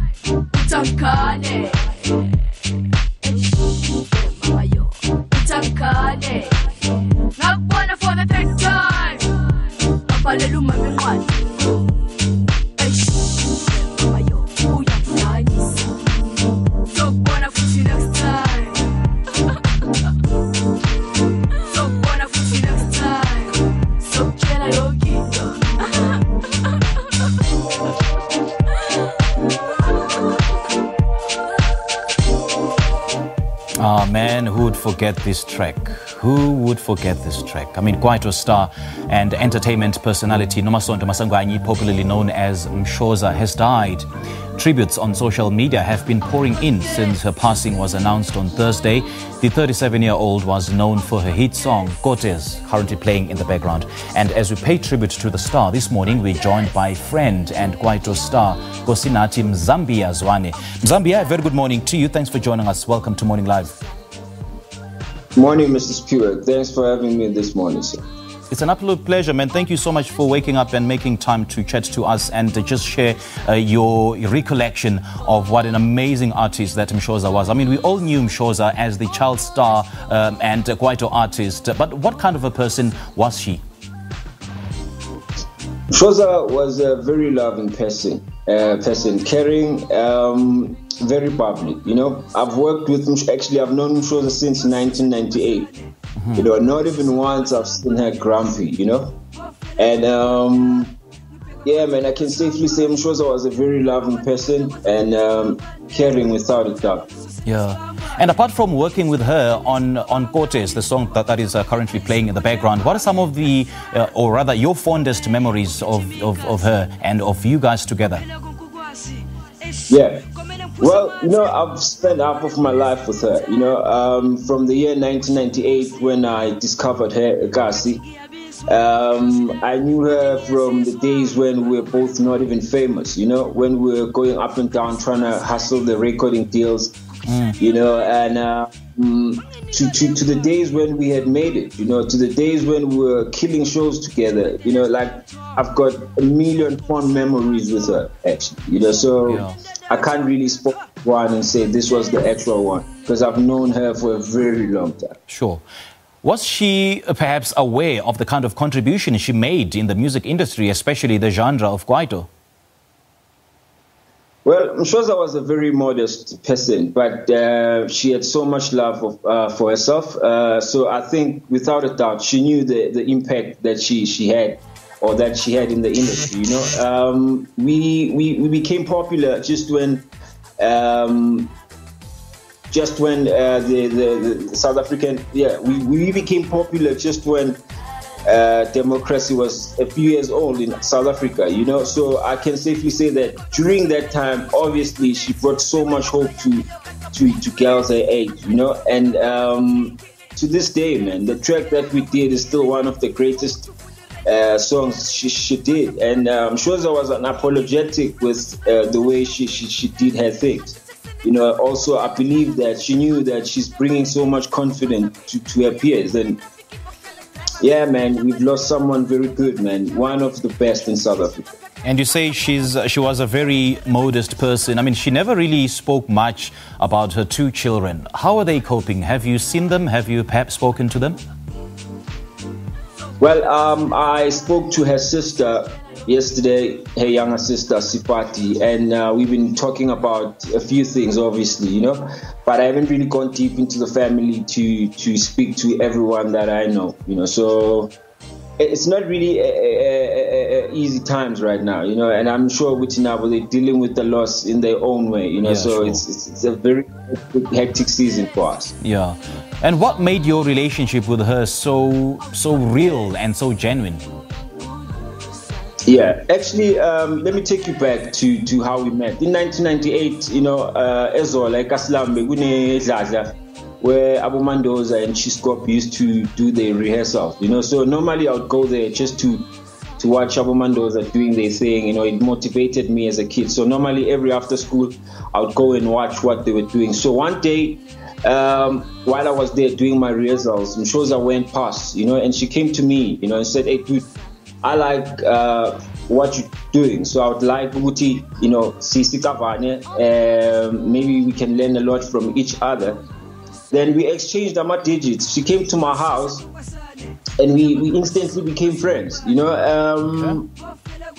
Utangkhane man, who would forget this track? Who would forget this track? I mean, Kwaito star and entertainment personality Nomasonto Maswanganyi, popularly known as Mshoza, has died. Tributes on social media have been pouring in since her passing was announced on Thursday. The 37 year old was known for her hit song, Kortes, currently playing in the background. And as we pay tribute to the star this morning, we're joined by friend and Kwaito star, Nkosinathi Mzambiya Zwane. Mzambiya, a very good morning to you. Thanks for joining us. Welcome to Morning Live. Morning, Mrs. Spewak. Thanks for having me this morning, sir. It's an absolute pleasure, man. Thank you so much for waking up and making time to chat to us and to just share uh, your recollection of what an amazing artist that Mshoza was. I mean, we all knew Mshoza as the child star um, and a Kwaito artist, but what kind of a person was she? Shoza was a very loving person, uh, person, caring, um, very public. You know, I've worked with. Actually, I've known Shoza since 1998. You know, not even once I've seen her grumpy. You know, and um, yeah, man, I can safely say Shoza was a very loving person and um, caring without a doubt. Yeah. And apart from working with her on on Kortes, the song that, that is uh, currently playing in the background, what are some of the, uh, or rather, your fondest memories of, of, of her and of you guys together? Yeah. Well, you know, I've spent half of my life with her. You know, um, from the year 1998 when I discovered her, Agasi. Um, I knew her from the days when we were both not even famous. You know, when we were going up and down trying to hustle the recording deals. You know, and uh, mm, to, to to the days when we had made it. You know, to the days when we were killing shows together. You know, like I've got a million fond memories with her. Actually, you know, so. Yeah. I can't really spot one and say this was the actual one because I've known her for a very long time. Sure. Was she uh, perhaps aware of the kind of contribution she made in the music industry, especially the genre of Kwaito? Well, Mshoza was a very modest person, but uh, she had so much love of, uh, for herself. Uh, so I think, without a doubt, she knew the, the impact that she, she had or that she had in the industry. You know, um, we, we we became popular just when. Um, just when uh, the, the, the South African, yeah, we, we became popular just when uh, democracy was a few years old in South Africa, you know. So I can safely say that during that time, obviously, she brought so much hope to to, to girls her age, you know. And um, to this day, man, the track that we did is still one of the greatest uh, songs she, she did. And um, Shoza was unapologetic with uh, the way she, she, she did her things. You know, also I believe that she knew that she's bringing so much confidence to, to her peers. And yeah, man, we've lost someone very good, man. One of the best in South Africa. And you say she's she was a very modest person. I mean, she never really spoke much about her two children. How are they coping? Have you seen them? Have you perhaps spoken to them? Well, um, I spoke to her sister yesterday, her younger sister Sipati, and uh, we've been talking about a few things, obviously, you know. But I haven't really gone deep into the family to to speak to everyone that I know, you know. So it's not really a, a, a, easy times right now, you know. And I'm sure with Nabo they're dealing with the loss in their own way, you know. Yeah, so sure. it's, it's it's a very hectic season for us. Yeah. And what made your relationship with her so so real and so genuine? Yeah, actually, um, let me take you back to, to how we met. In 1998, you know, uh, Zaza, where Abu Mandoza and Chiskop used to do their rehearsals, you know. So normally I would go there just to to watch Abu Mandoza doing their thing, you know, it motivated me as a kid. So normally every after school, I would go and watch what they were doing. So one day, um, while I was there doing my rehearsals, Mshoza went past, you know, and she came to me, you know, and said, hey, dude, I like uh, what you're doing. So I would like Uti, you know, Sisi Kavane. Um, maybe we can learn a lot from each other. Then we exchanged our digits. She came to my house and we, we instantly became friends, you know. Um,